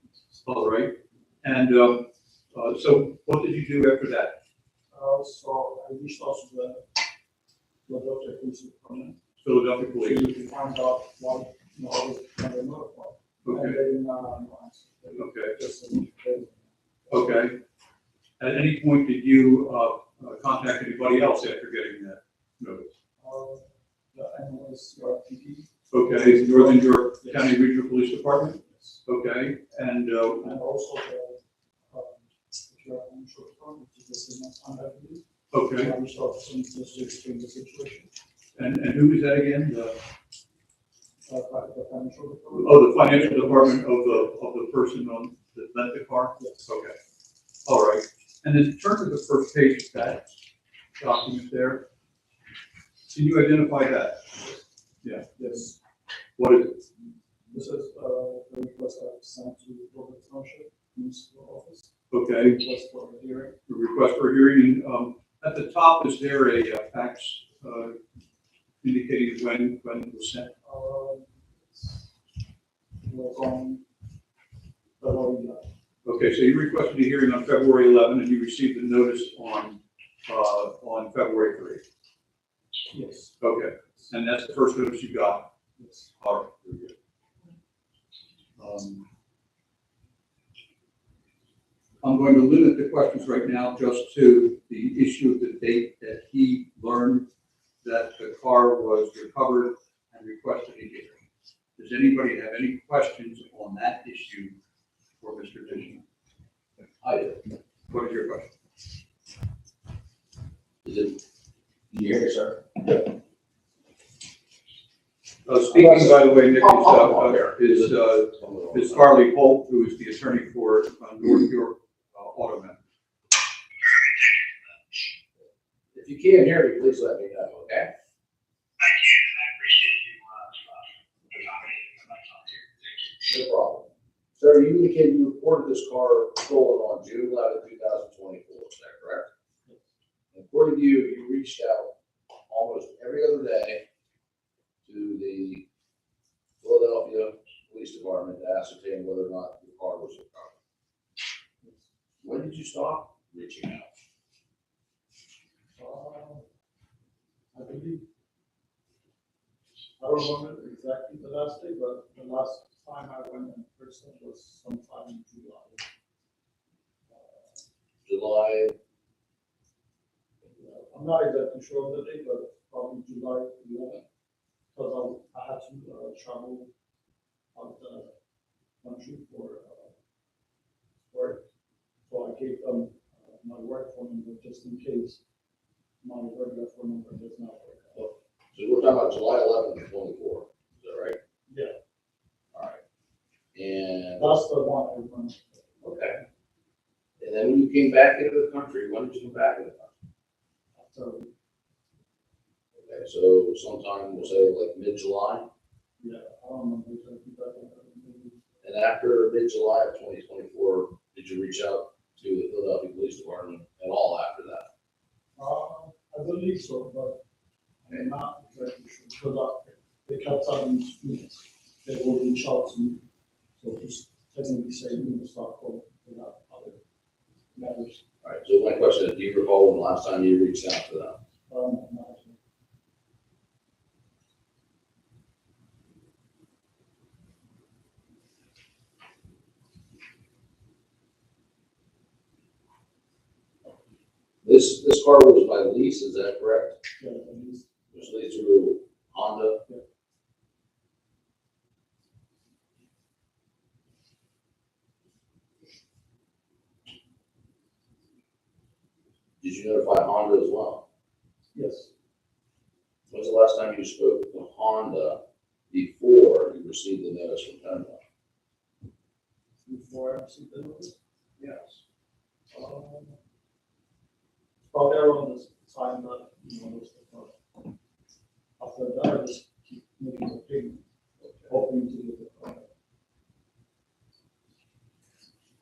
all right. And, uh, uh, so what did you do after that? Uh, so I reached out to the, the doctor who's coming. Philadelphia police, To find out what, you know, what is kind of notified. And okay, then, uh, no, I- okay. just, uh, Okay. At any point did you, uh, uh, contact anybody else after getting that notice? Uh, the ambulance, your PD. Okay, Northern York County Regional Police Department? Okay, and, uh, And also the, um, if you're on short term, which is the next one, I believe. okay, I reached out to some just to explain the situation, and, and who is that again? The- uh, but the financial. report. Oh, the financial department of the, of the person on, that lent the car? Yes. Okay, all right. And in terms of the first page of that document there, can you identify that? Yes, What is it? this is, uh, the request I sent to Robert Township Municipal Office, Okay, request for a hearing. the request for hearing, and, um, at the top, is there a uh, fax, uh, indicating when, when it was sent? Um, Was on February eleventh. Okay, so you requested a hearing on February eleven, and you received the notice on, uh, on February three. Yes, Okay, and that's the first notice you got? yes. All right, very good. Um, I'm going to limit the questions right now just to the issue of the date that he learned that the car was recovered and requested a hearing. Does anybody have any questions on that issue for Mr. Dishman? I do. What is your question? Is it? Can you hear me, sir? Uh, Speaking, by the way, Nick, is, Oh, oh, uh, is, uh, is Farley Holt, who is the attorney for uh, North York uh, Auto Men. If you can't hear me, please let me know, okay? I can, and I appreciate you, uh, uh, accommodating my time here. Thank you. No problem. Sir, you indicated you reported this car stolen on June eleventh, two thousand twenty-four, is that correct? And According to you, you reached out almost every other day to the Philadelphia Police Department to ascertain whether or not the car was recovered. When did you stop reaching out? Uh, I believe. I don't remember exactly the last day, but the last time I went in person was sometime in July. Uh, July, I'm not exactly sure of the date, but probably July eleventh, because I, I had to uh, travel out the country for, uh, work. So I gave them uh, my work phone number just in case my regular phone number does not work out. so we're talking about July eleventh, twenty-four, is that right? Yeah. All right. And That's the one I remember. Okay. And then when you came back into the country, when did you come back into the country? So, Okay, so sometime, we'll say like mid-July, yeah, I don't remember exactly, but uh, maybe, and after mid-July of twenty twenty-four, did you reach out to the Philadelphia Police Department at all after that? uh, I believe so, but I'm not exactly sure, because I, they kept telling me they will reach out to me. So just technically saying, you know, stop calling without other matters. All right, so my question is, do you recall when the last time you reached out to them? Um, not- This, this car was by lease, is that correct? yeah, at least, It was leased through Honda? Yeah. Did you notify Honda as well? Yes, When's the last time you spoke to Honda before you received the notice from Pennell? before I received the notice. Yes. Um, Probably around this time, but